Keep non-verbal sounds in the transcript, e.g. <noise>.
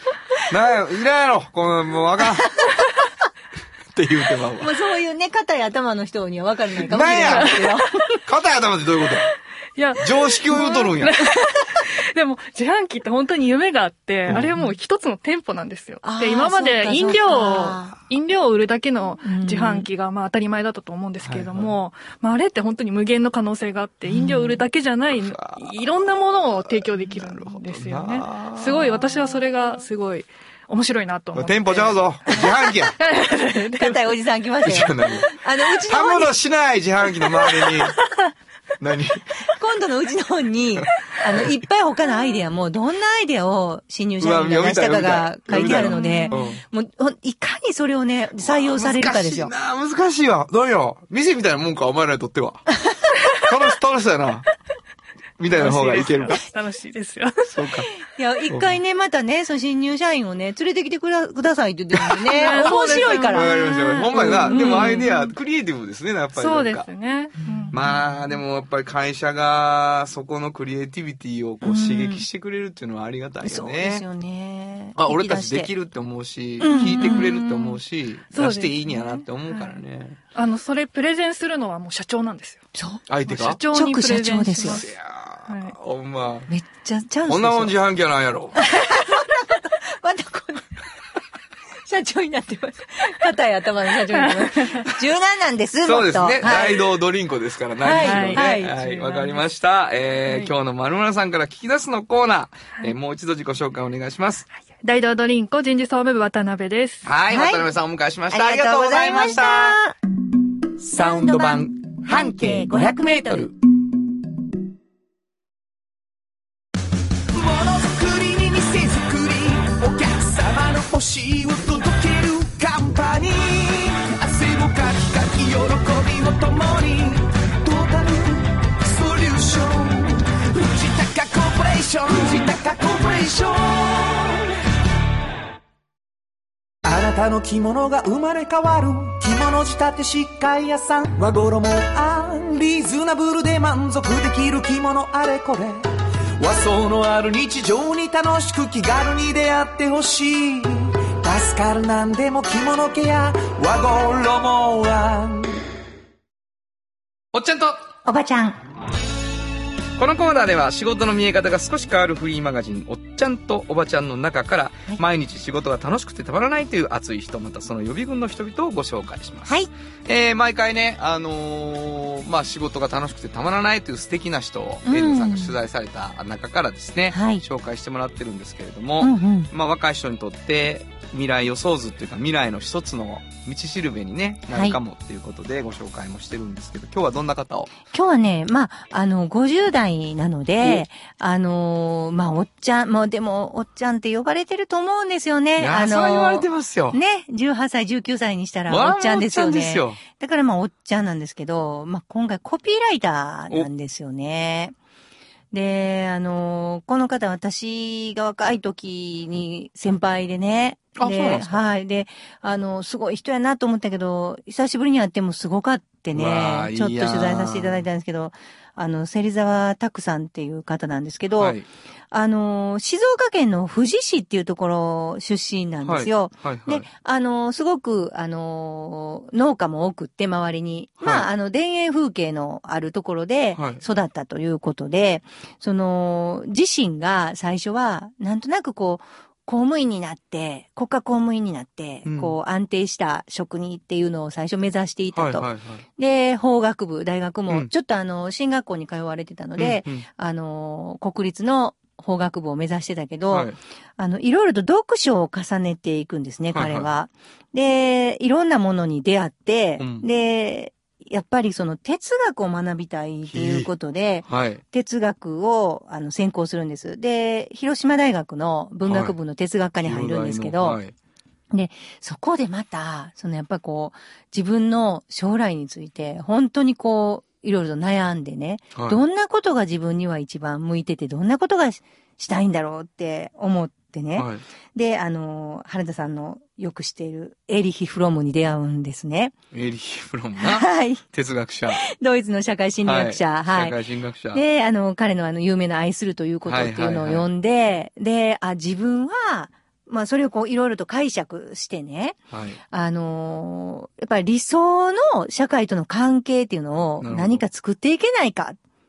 なんや、いらんやろ、この、もうあかん。って言うてまうもわ。うそういうね、肩や頭の人にはわからないかもしれないですけど。肩頭ってどういうこいやと、常識を言うとるんや。 <laughs> でも、自販機って本当に夢があって、あれはもう一つの店舗なんですよあ。ーで、今まそうかで飲料そうをか、飲料を売るだけの自販機が、まあ当たり前だったと思うんですけれども、まああれって本当に無限の可能性があって、飲料を売るだけじゃない、いろんなものを提供できるんですよね。すごい、私はそれがすごい面白いなと思って。店舗ちゃうぞ。自 <laughs> 販機や。硬いおじさん来ま <laughs> したよ。あの、うちのた方むに、ろしない自販機の周りに。何今度のうちの方 <laughs> に、あの、いっぱい他のアイデアも、どんなアイデアを新入社員が出したかが書いてあるので、うわ見たよもう、ほんいかにそれをね、採用されるかですよ。難しいな、難しいわ。どうよ。店みたいなもんか、お前らにとっては。 <laughs> 楽し、楽しそうやな。みたいな方がいけるか。 <laughs> 楽しいですよ。そうか。いや、一回ね、またね、その新入社員をね、連れてきてくだくださいって言ってるん <laughs> でね、や面白いかわかりら。ました。ほんまやな。でもアイデア、クリエイティブですね、やっぱりそうなんでか。すね。うんまあ、でもやっぱり会社が、そこのクリエイティビティをこう刺激してくれるっていうのはありがたいそようですね。よね。あ、俺たちできる。るって思うし、聞いてくれるって思うし、そう出ですねしていいんやなって思うからね。あの、それプレゼンするのはもう社長なんですよ。そう。相手が社。長に直プ社レゼ長ンでしすよまいす。やはーいほんま。めっちゃチャンスですよ。こんなもん自販機やなんやろ。またこんな <laughs> 社長になってます。硬い頭の社長になってます。 <laughs> 柔軟なんです、そうですもっね。とはい大道ドリンコですから、はい何しろね。ははいい、ははいいわ、かりました。えー今日の丸村さんから聞き出すのコーナー、えーもう一度自己紹介お願いします。大道ドリンコ人事総務部渡辺です。はい、はい渡辺さんお迎えしました。あありりががととうごうござざいいままししたた。サウンド版半径500メートル。ものづくりに店づくりお客様の欲しいを届けるカンパニー汗をかきかき喜びを共にトータルソリューション藤高コーポレーション藤高コーポレーションあなたの着物が生まれ変わる着物仕立て疾患屋さん和衣もあリーズナブルで満足できる着物あれこれ和装のある日常に楽しく気軽に出会ってほしい助かるなんでも着物ケア和衣もあおっちゃんとおばちゃん。このコーナーでは仕事の見え方が少し変わるフリーマガジン「おっちゃんとおばちゃん」の中から毎日仕事が楽しくてたまらないという熱い人またその予備軍の人々をご紹介します、はいえー毎回ね、あのーまあ、仕事が楽しくてたまらないという素敵な人をうんエイドさんが取材された中からですね、はい紹介してもらってるんですけれども、うんうん。まあ、若い人にとって未来予想図っていうか未来の一つの道しるべに、ね、なるかもっていうことでご紹介もしてるんですけど今日はどんな方を今日はね、まあ、あの、50代なので、あのーまあ、おっちゃん、もうでも、おっちゃんって呼ばれてると思うんですよいね。やあーそう言われのてますよ。ね、18歳、19歳にしたら、わあおっちゃんですよおっちゃんね。ですよ。だからまあ、おっちゃんなんですけど、まあ、今回コピーライターなんですよね。で、あの、この方私が若い時に先輩でね。あそうなんですかはい。で、あの、すごい人やなと思ったけど、久しぶりに会ってもすごかってうわあねい、いちょやっんと取材させていただいたんですけど、あの、芹沢拓さんっていう方なんですけど、はいあの、静岡県の富士市っていうところ出身なんですよ。はいはいで、あの、すごく、あの、農家も多くって、周りに。はいまあ、あの、田園風景のあるところではい育ったということで、その、自身が最初は、なんとなくこう、公務員になって、国家公務員になって、うんこう、安定した職にっていうのを最初目指していはたいと。はいはいで、法学部、大学うも、んちょっとあの、進学校に通われてたので、うんうんあの、国立の法学部を目指してたけど、はいあの、いろいろと読書を重ねていくんですね、はい彼はいは。で、いろんなものに出会って、うんで、やっぱりその哲学を学びたいっていうことで、はい哲学をあの専攻するんです。で、広島大学の文学部の哲学科に入るんですけど、はいそこでまた、そのやっぱりこう、自分の将来について、本当にこう、いろいろと悩んでね、はいどんなことが自分には一番向いてて、どんなことがししたいんだろうって思ってね。はいで、あの、原田さんのよくしているエーリヒ・フロムに出会うんですね。エリヒ・フロ <laughs> ムなはい。哲学者ドイツの社会心理学者。は社い。会人学者で、あの、彼のあの、有名な愛するということっていうのをはいはいはい読んで、で、あ、自分は、まあ、それをこう、いろいろと解釈してね、はいあのーやっぱり理想の社会との関係っていうのをなるほど何か作っていけないか。